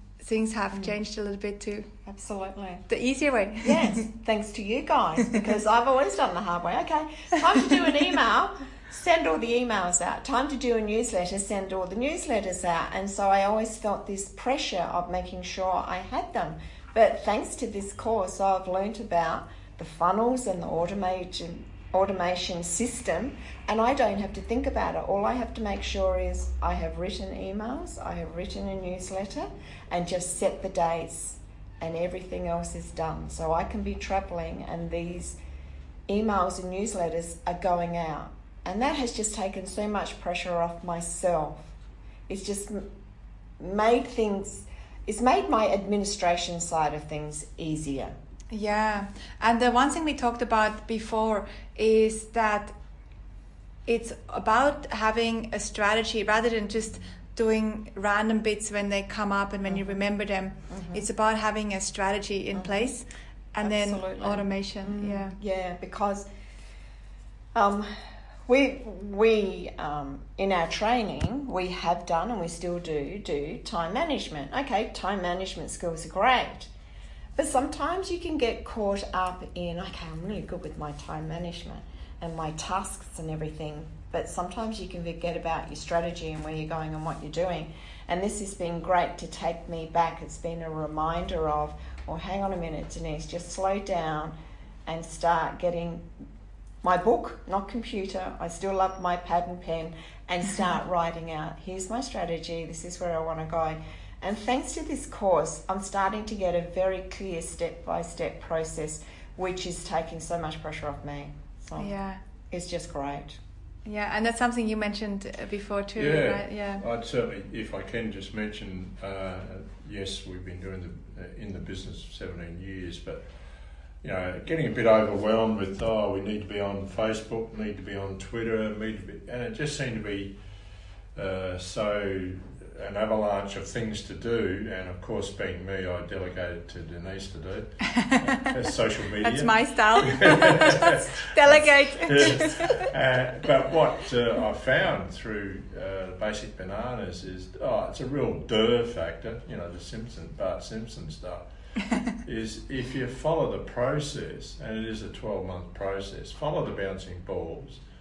things have mm. changed a little bit too. Absolutely. the easier way. Yes, thanks to you guys, because I've always done the hard way. Okay, time to do an email, send all the emails out. Time to do a newsletter, send all the newsletters out. And so I always felt this pressure of making sure I had them. But thanks to this course, I've learnt about the funnels and the automation automation system and I don't have to think about it. All I have to make sure is I have written emails, I have written a newsletter and just set the dates and everything else is done. So I can be traveling and these emails and newsletters are going out. And that has just taken so much pressure off myself. It's just made things, it's made my administration side of things easier. Yeah, and the one thing we talked about before is that it's about having a strategy rather than just doing random bits when they come up and when you remember them. It's about having a strategy in place and Absolutely. then automation. Mm, Yeah. Yeah, because um, we we um, in our training we have done and we still do do time management. Okay, time management skills are great, but sometimes you can get caught up in okay, I'm really good with my time management and my tasks and everything, but sometimes you can forget about your strategy and where you're going and what you're doing. And this has been great to take me back. It's been a reminder of, well, hang on a minute, Denise, just slow down and start getting my book, not computer. I still love my pad and pen and start writing out here's my strategy, this is where I want to go. And thanks to this course, I'm starting to get a very clear step by step process, which is taking so much pressure off me. So Yeah. it's just great. Yeah, and that's something you mentioned uh, before too, Yeah, right? Yeah. I'd certainly, if I can, just mention. Uh, yes, we've been doing the uh, in the business for seventeen years, but you know, getting a bit overwhelmed with oh, we need to be on Facebook, need to be on Twitter, need to be, and it just seemed to be uh, so an avalanche of things to do. And of course, being me, I delegated to Denise to do uh, social media. That's my style. Delegate. Uh, but what uh, I found through uh, Basic Bananas is, oh, it's a real duh factor, you know, the Simpson, Bart Simpson stuff, is if you follow the process, and it is a 12 month process, follow the bouncing balls,